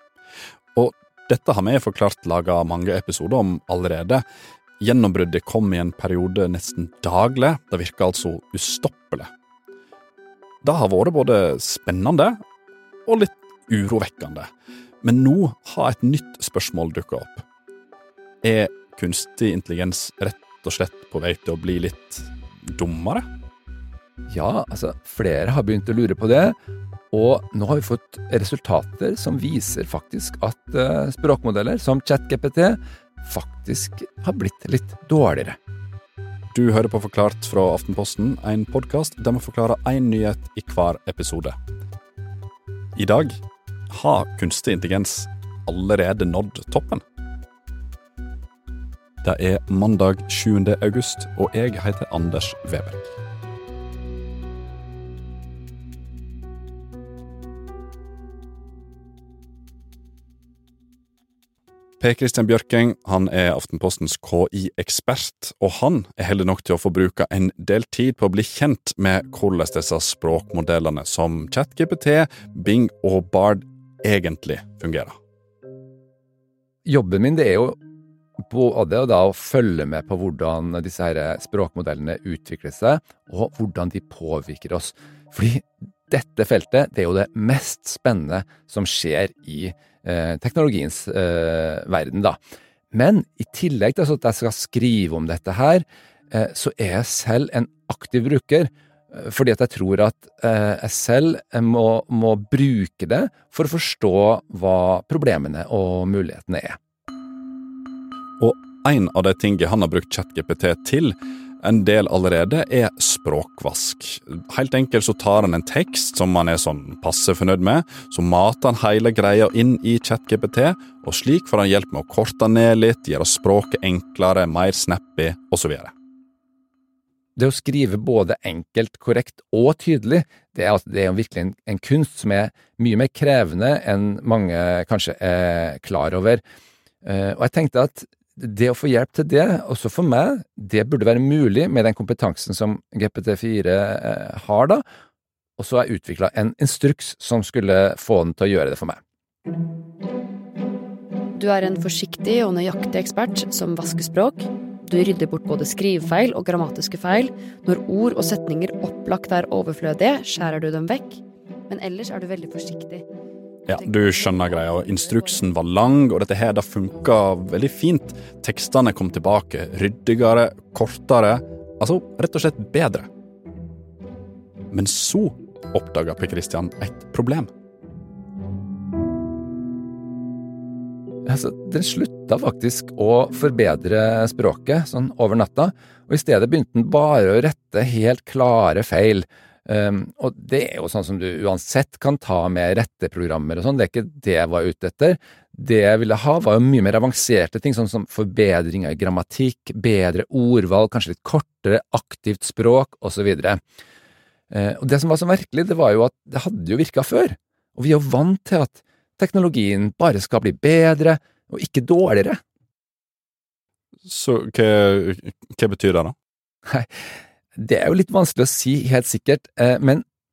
Og dette har vi forklart laga mange episoder om allerede. Gjennombruddet kom i en periode nesten daglig. Det virka altså ustoppelig. Det har vært både spennende og litt urovekkende. Men nå har et nytt spørsmål dukka opp. Er kunstig intelligens rett og slett på vei til å bli litt dummere? Ja, altså, flere har begynt å lure på det. Og nå har vi fått resultater som viser faktisk at uh, språkmodeller som ChatGPT faktisk har blitt litt dårligere. Du hører på Forklart fra Aftenposten, en podkast der vi forklarer én nyhet i hver episode. I dag har kunstig intelligens allerede nådd toppen. Det er mandag 7. august, og jeg heter Anders Weber. Per Christian Bjørking han er Aftenpostens KI-ekspert, og han er heldig nok til å få bruke en del tid på å bli kjent med hvordan disse språkmodellene som ChatGPT, Bing og Bard egentlig fungerer. Jobben min det er jo både å følge med på hvordan disse her språkmodellene utvikler seg, og hvordan de påvirker oss. Fordi dette feltet det er jo det mest spennende som skjer i Eh, teknologiens eh, verden, da. Men i tillegg til at jeg skal skrive om dette her, eh, så er jeg selv en aktiv bruker. Fordi at jeg tror at jeg selv må, må bruke det for å forstå hva problemene og mulighetene er. En av de tingene han har brukt ChatGPT til, en del allerede, er språkvask. Helt enkelt så tar han en tekst som han er sånn passe fornøyd med, så mater han hele greia inn i ChatGPT, og slik får han hjelp med å korte ned litt, gjøre språket enklere, mer snappy osv. Det å skrive både enkelt, korrekt og tydelig, det er, det er virkelig en, en kunst som er mye mer krevende enn mange kanskje er klar over. Uh, og jeg tenkte at det å få hjelp til det, også for meg, det burde være mulig med den kompetansen som GPT4 eh, har, da. Og så har jeg utvikla en instruks som skulle få den til å gjøre det for meg. Du er en forsiktig og nøyaktig ekspert som vasker språk. Du rydder bort både skrivefeil og grammatiske feil. Når ord og setninger opplagt er overflødige, skjærer du dem vekk. Men ellers er du veldig forsiktig. Ja, Du skjønner greia. Instruksen var lang, og dette her det funka veldig fint. Tekstene kom tilbake ryddigere, kortere. Altså rett og slett bedre. Men så oppdaga Per Christian et problem. Altså, den slutta faktisk å forbedre språket sånn over natta, og i stedet begynte den bare å rette helt klare feil. Um, og det er jo sånn som du uansett kan ta med retteprogrammer og sånn, det er ikke det jeg var ute etter. Det jeg ville ha, var jo mye mer avanserte ting, sånn som forbedringer i grammatikk, bedre ordvalg, kanskje litt kortere, aktivt språk, osv. Uh, ehm, og det som var så merkelig, det var jo at det hadde jo virka før, og vi er jo vant til at teknologien bare skal bli bedre, og ikke dårligere. Så hva, hva betyr det, da? Nei, det er jo litt vanskelig å si helt sikkert, eh, men